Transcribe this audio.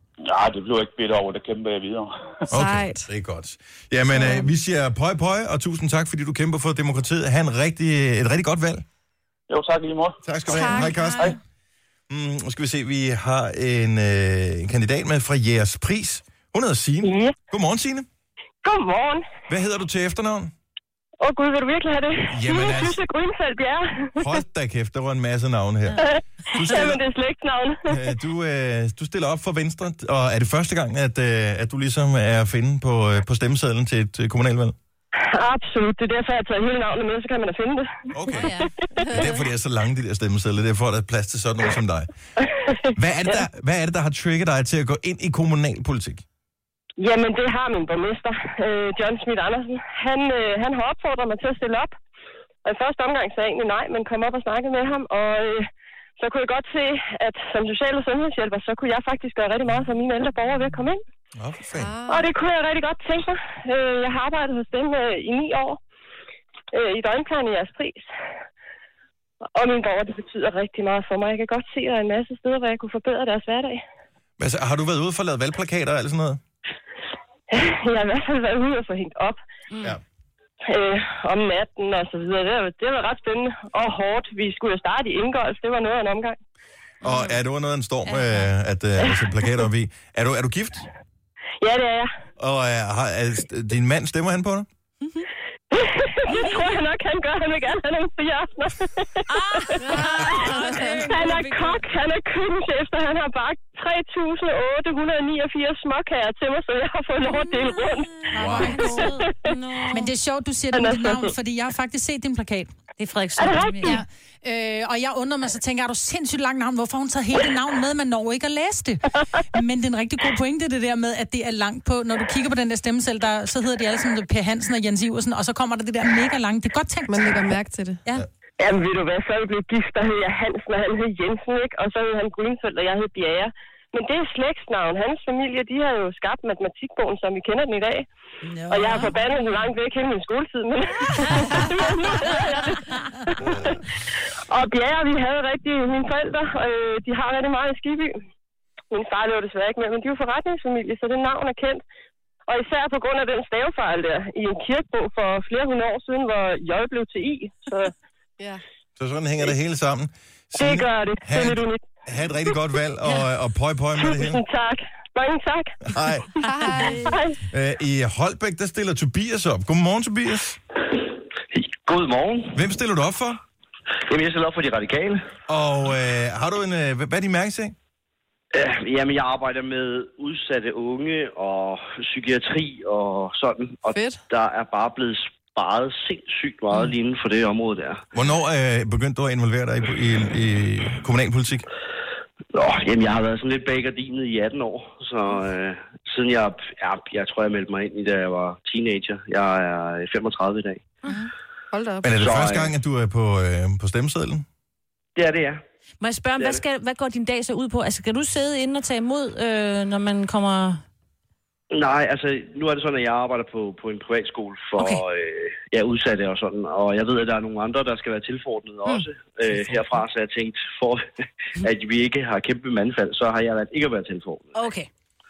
nej, det blev jeg ikke bedt over, det kæmper jeg videre. Okay, Sejt. det er godt. Jamen, øh, vi siger pøj pøj, og tusind tak, fordi du kæmper for demokratiet. Ha' en rigtig, et rigtig godt valg. Jo, tak i lige måde. Tak skal du have. Hej, Carsten. Hej. Mm, nu skal vi se, vi har en, øh, en kandidat med fra Jægers Pris. Hun hedder Signe. Ja. Godmorgen, Signe. Godmorgen. Hvad hedder du til efternavn? Åh oh, gud, vil du virkelig have det? Jamen jeg altså. synes, det er Grønfeldt, ja. Hold da kæft, der var en masse navne her. Du Jamen, stiller, det er slægtsnavn. øh, du, øh, du stiller op for Venstre, og er det første gang, at, øh, at du ligesom er at finde på, øh, på stemmesedlen til et øh, kommunalvalg? Absolut. Det er derfor, jeg har taget hele navnet med, så kan man da finde det. Okay. Ja, Det er derfor, det er så lange, de der stemmesedler. Det er for, at der er plads til sådan nogen som dig. Hvad er, det, der, hvad er det, der har trigget dig til at gå ind i kommunalpolitik? Jamen, det har min borgmester, øh, John Schmidt Andersen. Han, øh, han har opfordret mig til at stille op. Og i første omgang sagde jeg egentlig nej, men kom op og snakkede med ham. Og øh, så kunne jeg godt se, at som social- og sundhedshjælper, så kunne jeg faktisk gøre rigtig meget for mine ældre borgere ved at komme ind. Nå, for fanden. Og det kunne jeg rigtig godt tænke mig. Øh, jeg har arbejdet hos dem øh, i ni år øh, i døgnplejen i jeres pris. Og min borger, det betyder rigtig meget for mig. Jeg kan godt se, at der er en masse steder, hvor jeg kunne forbedre deres hverdag. Altså, har du været ude for at lave valgplakater eller sådan noget? Jeg har i hvert fald været ude og få hængt op Mm. Ja. øh, om natten og så videre. Det var, det var ret spændende og hårdt. Vi skulle jo starte i indgolf. Det var noget af en omgang. Og er det var noget af en storm, ja, ja. at øh, at sætte plakater op i? Er du, er du gift? Ja, det er jeg. Og øh, har, er, din mand, stemmer han på dig? det tror jeg nok, han gør. Han vil gerne have nogle frie aftener. han er kok, han er køkkenchef, og han har bagt 3.889 småkager til mig, så jeg har fået lov at dele rundt. Ah. Wow. Men det er sjovt, du siger det med Han er dit så navn, sød. fordi jeg har faktisk set din plakat. Det er Frederik Er det Sohn. rigtigt? Ja. Øh, og jeg undrer mig, så tænker jeg, er du sindssygt langt navn? Hvorfor har hun taget hele det navn med? Man når ikke at læse det. Men det er en rigtig god pointe, det der med, at det er langt på. Når du kigger på den der stemmesel, der, så hedder de alle sammen Per Hansen og Jens Iversen, og så kommer der det der mega langt. Det er godt tænkt. Man lægger mærke til det. Ja. Jamen ved du hvad, så er vi blevet gift, der hed jeg Hansen, og han hed Jensen, ikke? Og så hed han Grønfeldt, og jeg hed Bjerre. Men det er slægtsnavn. Hans familie, de har jo skabt matematikbogen, som vi kender den i dag. Nå. Og jeg har forbandet den langt væk hele min skoletid, men... men nu hedder jeg det. og Bjerre, vi havde rigtig... Mine forældre, øh, de har rigtig meget i Skiby. Min far lever desværre ikke med, men de er jo forretningsfamilie, så det navn er kendt. Og især på grund af den stavefejl der i en kirkebog for flere hundrede år siden, hvor J blev til I. Så Ja. Så sådan hænger det hele sammen. det gør det. Det er Ha' lidt et, unikt. ha' et rigtig godt valg, og, øh, og pøj pøj med det hele. Tusind tak. Mange tak. Hej. Hej. Hej. Øh, I Holbæk, der stiller Tobias op. Godmorgen, Tobias. Godmorgen. Hvem stiller du op for? Jamen, jeg stiller op for de radikale. Og øh, har du en... Øh, hvad er din mærkesag? Øh, Jamen, jeg arbejder med udsatte unge og psykiatri og sådan. Og Fedt. der er bare blevet sparet sindssygt meget lige inden for det område der. Hvornår øh, begyndte du at involvere dig i, i, i kommunalpolitik? Nå, jamen, jeg har været sådan lidt bag gardinet i 18 år, så øh, siden jeg, ja, jeg tror, jeg meldte mig ind i, da jeg var teenager. Jeg er 35 i dag. Hold da op. Men er det Så, første øh, gang, at du er på, øh, på stemmesedlen? Det er det, ja. Må jeg spørge, om, Det er hvad, skal, hvad går din dag så ud på? Altså, skal du sidde inde og tage imod, øh, når man kommer... Nej, altså nu er det sådan, at jeg arbejder på, på en privatskole for okay. øh, ja, udsatte og sådan, og jeg ved, at der er nogle andre, der skal være tilforordnet mm. også øh, herfra, så jeg tænkte, for at vi ikke har kæmpe mandfald, så har jeg valgt ikke at være tilforordnet. Okay.